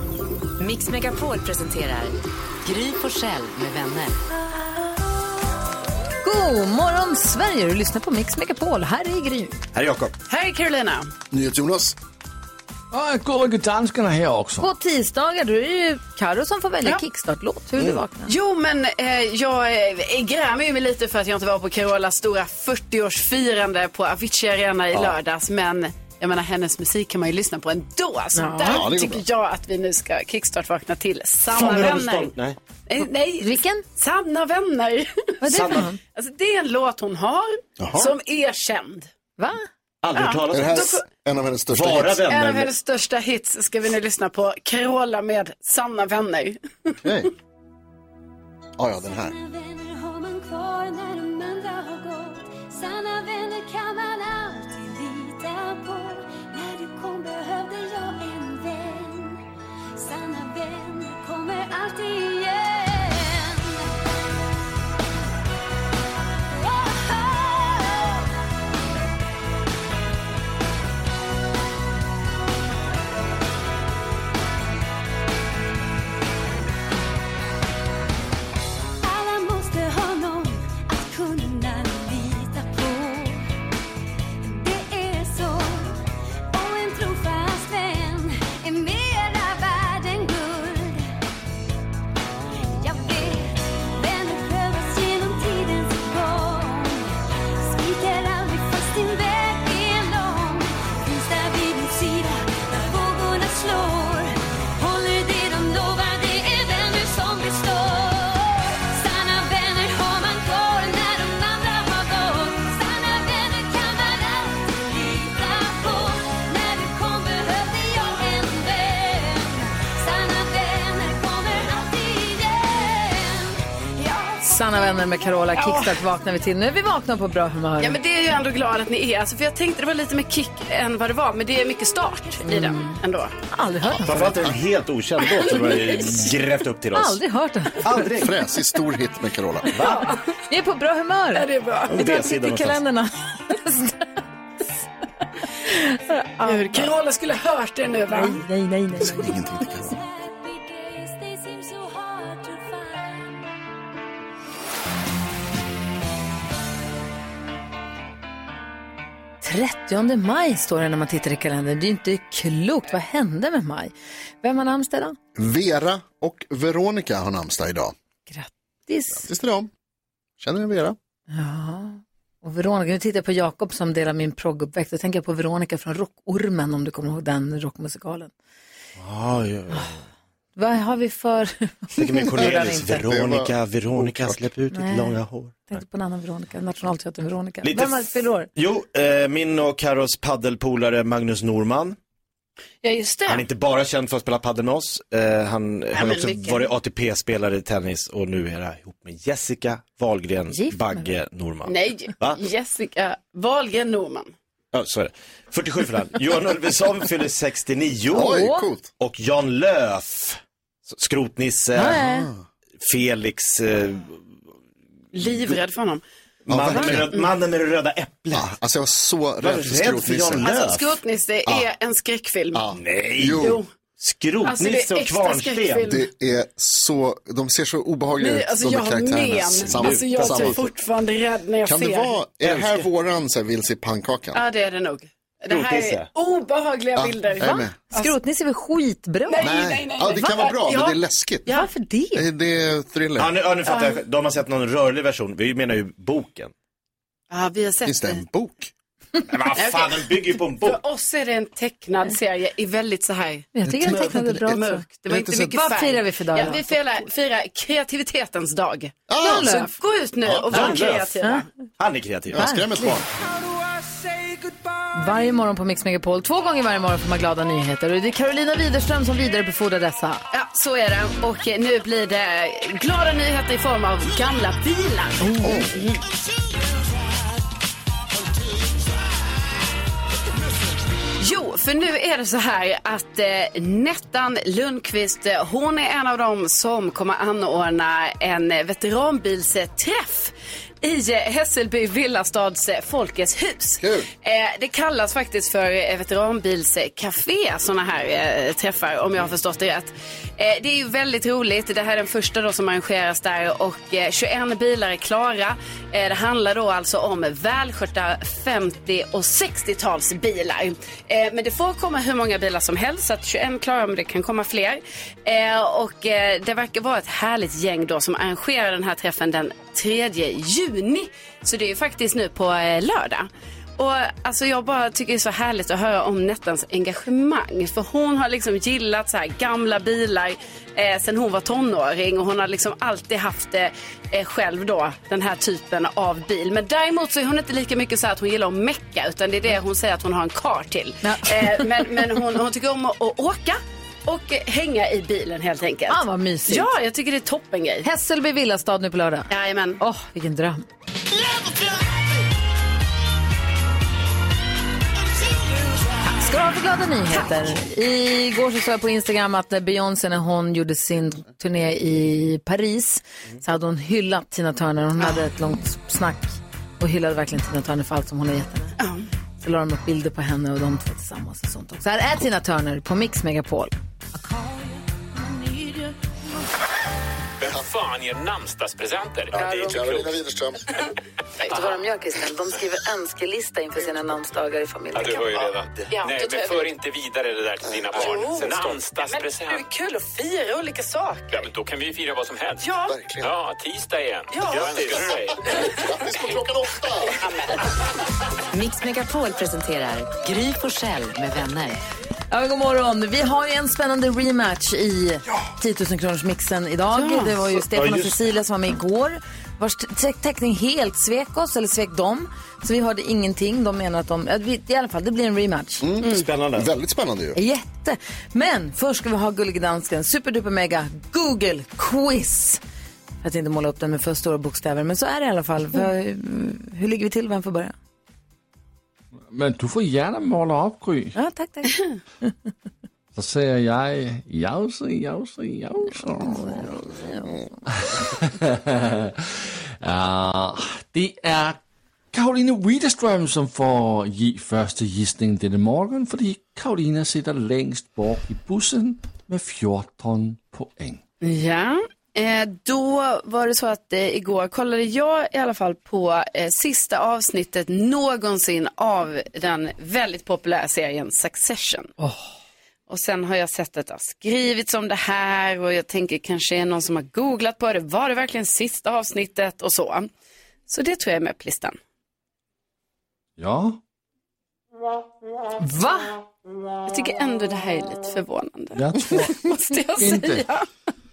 Mix Megapol presenterar Gry Forssell med vänner. God morgon Sverige! Du lyssnar på Mix Megapol. Här är Gry. Här är Jakob. Här är Carolina. Jonas. Ja, Gullige danskarna här också. På tisdagar då är det ju Karo som får välja kickstart-låt. Hur vill du vakna? Jo, men eh, jag eh, grämer ju mig lite för att jag inte var på Carolas stora 40-årsfirande på Avicii Arena i lördags. Men jag menar, hennes musik kan man ju lyssna på ändå. Så där Ja, det går tycker bra. jag att vi nu ska kickstart-vakna till Sanna vänner. Nej. Eh, Nej, Vilken? Sanna vänner. Vad är det för någon? alltså, det är en låt hon har Jaha. som är känd. Va? Aldrig hört Är talas det här om. s- en av hennes största Vara hits? En av vänner. hennes största hits ska vi nu lyssna på. Carola med Sanna vänner. Okej. Ja, ja, den här. vänner har man kvar när de andra har gått Sanna vänner kan man alltid lita på När du kom behövde jag en vän Sanna vänner kommer alltid igen Oh, oh. Alla måste ha någon att kunna lita på Det är så Och en trofast vän är mera värd än guld Jag vet, vänner prövas genom tidens gång Sviker aldrig fast din väg är lång Finns där vid din sida när vågorna slår Håller det de lovar, det är vänner som består Sanna vänner har man kvar när de andra har gått Sanna vänner kan man alltid lita på När du kom behövde jag en vän Sanna vänner kommer alltid igen Jag Sanna vänner med Carola. Kickstart vaknar vi till. Nu är vi vakna på bra humör. Ja, men det är jag ändå glad att ni är. Alltså, för jag tänkte det var lite mer kick än vad det var, men det är mycket start i den ändå. Aldrig hört den förut. Framförallt en helt okänd låt som du har grävt upp till oss. Aldrig hört den. Aldrig. Fräsig stor hit med Carola. Vi är på bra humör. det är bra. Vi tar en titt B-sidan i kalendrarna. Gud, Carola skulle ha hört det nu, va? Nej, nej, nej. Säg ingenting till Carola. happy days, they seem so hard to find nej. 30 maj står det när man tittar i kalendern. Det är ju inte klokt. Vad hände med maj? Vem har namnsdag idag? Vera och Veronica har namnsdag idag. Grattis. Grattis till dem. Känner ni Vera? Ja. Och Veronica, nu tittar jag på Jakob som delar min progguppväxt. Då tänker jag på Veronica från Rockormen, om du kommer ihåg den rockmusikalen. Vad har vi för... Tänk mig Cornelis, inte. Veronica, Veronica, släpp ut ditt långa hår. tänkte på en annan Veronica, Nationalteatern Veronica. Lite Vem har fyller år? Jo, eh, min och Karos paddelpolare Magnus Norman. Ja, just Han är det. inte bara känd för att spela padel med oss. Eh, han har men också vilken- varit ATP-spelare i tennis och nu är han ihop med Jessica Wahlgren Gift med Bagge Norman. Nej, Va? Jessica Wahlgren Norman. Ja, så är det. 47 för han. Johan Ulveson fyller 69. Oj, coolt. Och Jan Löf, Skrotnisse, Nej. Felix, eh, Livrädd för honom. mannen, med, röd- mannen med det röda äpplet. Ah, alltså jag var så rädd för rädd för Jan skrotnissen. Löf. Alltså, Skrotnisse Ah. är en skräckfilm. Ja. Nej! Jo, Jo. Alltså, det är Skrotnisse extra och Kvarnsten. skräckfilm. det är så, de ser så obehagliga Nej, ut, alltså, de jag där har karaktärerna. men. Alltså, jag är tillsammans. fortfarande rädd när jag Kan ser. det vara, är det här våran så här, vilse i pannkakan? Ja, det är det nog. Det här är Skrotnisse. obehagliga Ja, bilder. Ah. jag är med. Skrotnisse är väl skitbra? Nej, nej, nej, Ja, nej. det kan Va? vara bra, men Ja. det är läskigt. Varför det? Det- Det är thriller. Ja, nu, ja, nu fattar jag. De har sett någon rörlig version. Vi menar ju boken. Ja, vi har sett Finns det en bok? Men vad fan, den bygger ju på en bok. För oss är det en tecknad serie i väldigt så här Men jag tycker den tecknade bra också. mörkt. Det var är inte inte så- mycket Vad färg. firar vi för dag Ja, då? vi firar, firar kreativitetens dag. Ah, Löf. så, Så gå ut nu och var Jan Löf. kreativa. Han är kreativ. jag skrämmer ett barn. Varje morgon på Mix Megapol. Två gånger varje morgon får man glada nyheter. Och det är Carolina Widerström som vidarebefordrar dessa. Ja, så är det. Och eh, nu blir det glada nyheter i form av gamla bilar. Jo, för nu är det så här att eh, Nettan Lundqvist, eh, hon är en av dem som kommer anordna en eh, veteranbilsträff. i eh, Hässelby villastads eh, Folkets hus. Kul. Eh, Det kallas faktiskt för eh, veteranbilscafé, sådana här eh, träffar om jag har förstått det rätt. Eh, Det är ju väldigt roligt. Det här är den första då som arrangeras där och eh, 21 bilar är klara. Eh, Det handlar då alltså om välskötta 50 och 60-talsbilar. Eh, Men det får komma hur många bilar som helst, så att 21 klarar men det kan komma fler. Eh, Och eh, det verkar vara ett härligt gäng då som arrangerar den här träffen den 3 juni. Så det är ju faktiskt nu på eh, lördag. Och alltså jag bara tycker det är så härligt att höra om Nettans engagemang. För hon har liksom gillat så här gamla bilar eh, sen hon var tonåring och hon har liksom alltid haft eh, eh, själv då den här typen av bil. Men däremot så är hon inte lika mycket så här att hon gillar att mecka utan det är det hon säger att hon har en kar till. Ja. Eh, men men hon, hon tycker om att, att åka och eh, hänga i bilen helt enkelt. Ah, vad mysigt. Ja, jag tycker det är toppen grej. Hässelby villastad nu på lördag. Jajamän. Åh, vilken dröm. Ska du ha för glada nyheter? Igår så såg jag på Instagram att när Beyoncé när hon gjorde sin turné i Paris så hade hon hyllat Tina Turner. Hon hade ett långt snack och hyllade verkligen Tina Turner för allt som hon har gett henne. Så la de upp bilder på henne och de två tillsammans och sånt också. Här är Tina Turner på Mix Megapol. Fan ger namnsdagspresenter? det är inte Karolina klokt. Widerström. Vet du vad de gör Christian? De skriver önskelista inför sina namnsdagar i Ja, familjen. du hör ju redan. Ja, då Nej, tror men jag för inte vidare det där till dina barn. Namnsdagspresent. kul att fira olika saker. Ja, men då kan vi fira vad som helst. Ja, Verkligen. Ja, tisdag igen. Ja. Grattis. Grattis på klockan åtta! Mix Megapol presenterar Gry Forssell med vänner. Ja, men god morgon. Vi har ju en spännande rematch i 10 000 kronors mixen idag. Det var ju Stefan Ja, och just. Cecilia som var med igår. Vars te- teckning helt svek oss, eller svek dem. Så vi hörde ingenting. De menar att de... ja, vi- I alla fall, det blir en rematch. Mm. Spännande. Väldigt spännande ju. Jätte. Men först ska vi ha Gullige Dansken, superduper mega Google quiz. Jag tänkte inte måla upp den med för stora bokstäver, men så är det i alla fall. För, Mm. eh, hur ligger vi till? Vem får börja? Men du får gärna måla upp, Gry. Ja, tack, tack. Så säger jag jause, jause, jause. ja, det är Karoline Widerström som får ge första gissningen denna morgon fordi Karolina sitter längst bort i bussen med 14 poäng. Ja, eh, då var det så att eh, igår kollade jag i alla fall på eh, sista avsnittet någonsin av den väldigt populära serien Succession. Och sen har jag sett att det har skrivits om det här och jag tänker kanske är någon som har googlat på det. Var det verkligen sista avsnittet och så? Så det tror jag är med på listan. Ja, Va? Jag tycker ändå det här är lite förvånande. jag tror Måste jag inte säga.